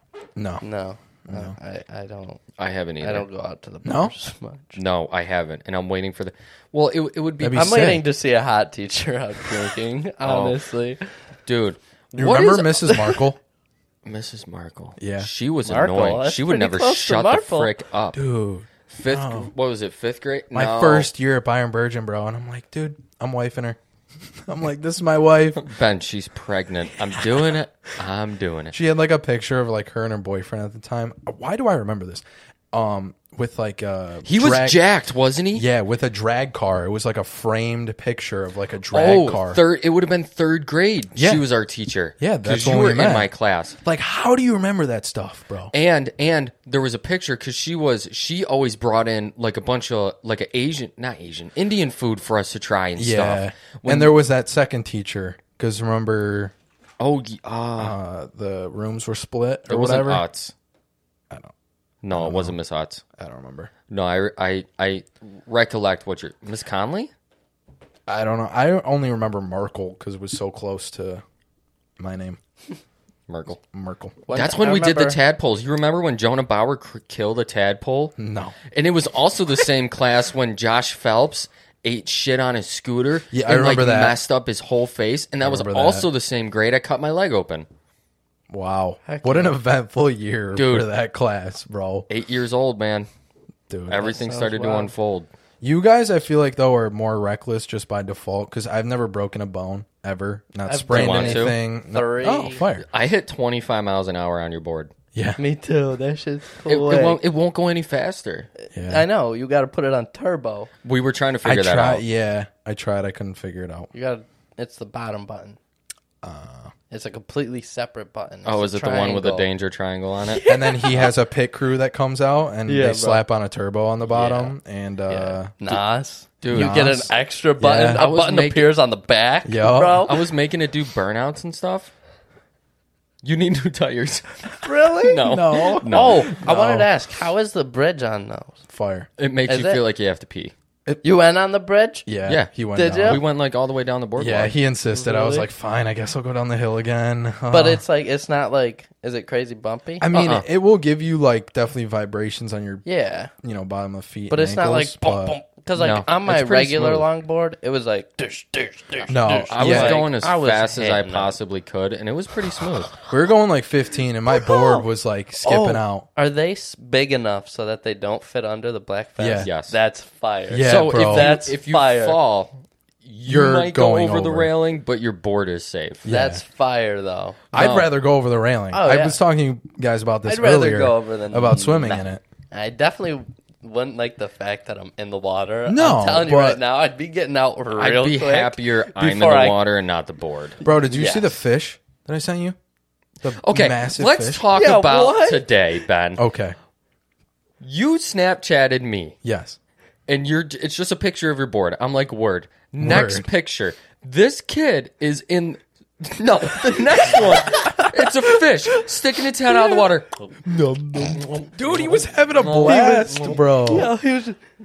No. no, no. I, I don't I haven't either. I don't go out to the No? bars much. No, I haven't, and I'm waiting for the. Well, it it would be, That'd be I'm sick. Oh. waiting to see a hot teacher out drinking. honestly, dude. You what remember is- Mrs. Markle? Mrs. Markle? Yeah. she was Markle, annoying. that's She would pretty never close to shut the Markle. frick up. Dude. Fifth, what was it? Fifth grade. My No. first year at Byron Virgin, bro, and I'm like, dude, I'm wifing her. I'm like, this is my wife. Ben, she's pregnant. I'm doing it. I'm doing it. She had like a picture of like her and her boyfriend at the time. Why do I remember this? Um, with like uh He was jacked, wasn't he? Yeah, with a drag car. It was like a framed picture of like a drag Oh, car. third. It would have been third grade. Yeah. She was our teacher. Yeah, 'Cause that's you when we were in met. my class. like, how do you remember that stuff, bro? And and there was a picture because she was she always brought in like a bunch of like a Asian not Asian Indian food for us to try and yeah. stuff. and there was that second teacher because remember Oh, ye- ah, uh, the rooms were split or it wasn't whatever. Utz. I don't. No, it wasn't Miss Utz. I don't remember. No, I I I recollect what you're Miss Conley. I don't know. I only remember Merkel because it was so close to my name, Merkel. Merkel. One That's ti- when I we did remember- the tadpoles. You remember when Jonah Bauer cr- killed a tadpole? No. And it was also the same class when Josh Phelps ate shit on his scooter. Yeah, I and, remember like, that. Messed up his whole face, and that was remember that. also the same grade. I cut my leg open. Wow. what an eventful year Dude. for that class, bro. Eight years old, man. Dude. Everything sounds started to wild. unfold. You guys, I feel like though are more reckless just by default because I've never broken a bone ever, not I've sprained done one, too. anything. No- Three. Oh, fire! I hit 25 miles an hour on your board. Yeah, Me too. That shit's It, it cool. won't. It won't go any faster. yeah. I know. You got to put it on turbo. We were trying to I figure that tried. out. Yeah, I tried. I couldn't figure it out. You got. to It's the bottom button. it's a completely separate button. Uh. Oh, It's is a it the one with the triangle. danger triangle on it? And then he has a pit crew that comes out and Yeah, they bro. slap on a turbo on the bottom. And uh, Nas, Dude. dude, you get an Nas? extra button. Yeah. A I was button making- appears on the back, Yeah. bro. I was making it do burnouts and stuff. You need new tires. Really? no, No. Oh, no. I wanted to ask, how is the bridge on those? fire. It makes Is you it? feel like you have to pee. You went on the bridge? Yeah, Yeah. He went. Did down. ya? We went like all the way down the boardwalk. Yeah, he insisted. I was Really? like, fine. I guess I'll go down the hill again. But Uh, it's like it's not like is it crazy bumpy? Oh, I mean, Uh-uh. it will give you like definitely vibrations on your yeah, you know bottom of feet. but and it's not ankles, like bump but- bump. Because like No, on my it's pretty regular smooth. longboard, it was like dish dish dish. No, dish. I was Yeah. going as I was fast as I hitting 'em. possibly could, and it was pretty smooth. We were going like 15, and my board was like skipping out. Are they s- big enough so that they don't fit under the black fence? Yeah. Yes. that's fire. Yeah, so bro. if That's that's if you fire. fall, you You're might go going over, the over. railing, but your board is safe. that's fire though. I'd rather go over the railing. I yeah. was talking to you guys about this I'd rather earlier go over than about swimming in it. I definitely wouldn't like the fact that I'm in the water. No, I'm telling you right but- now, I'd be getting out real I'd be quick. happier I'm in the before I- water and not the board. Bro, did you see Yes. the fish that I sent you? The Okay, massive let's fish? Oh. talk Yeah, about what? today, Ben. Okay, You Snapchatted me, yes. and you're it's just a picture of your board. I'm like, word. Next Word. picture, this kid is in. No, the next one, it's a fish sticking its head out of the water. Dude, he was having a blast, bro. Oh, he was-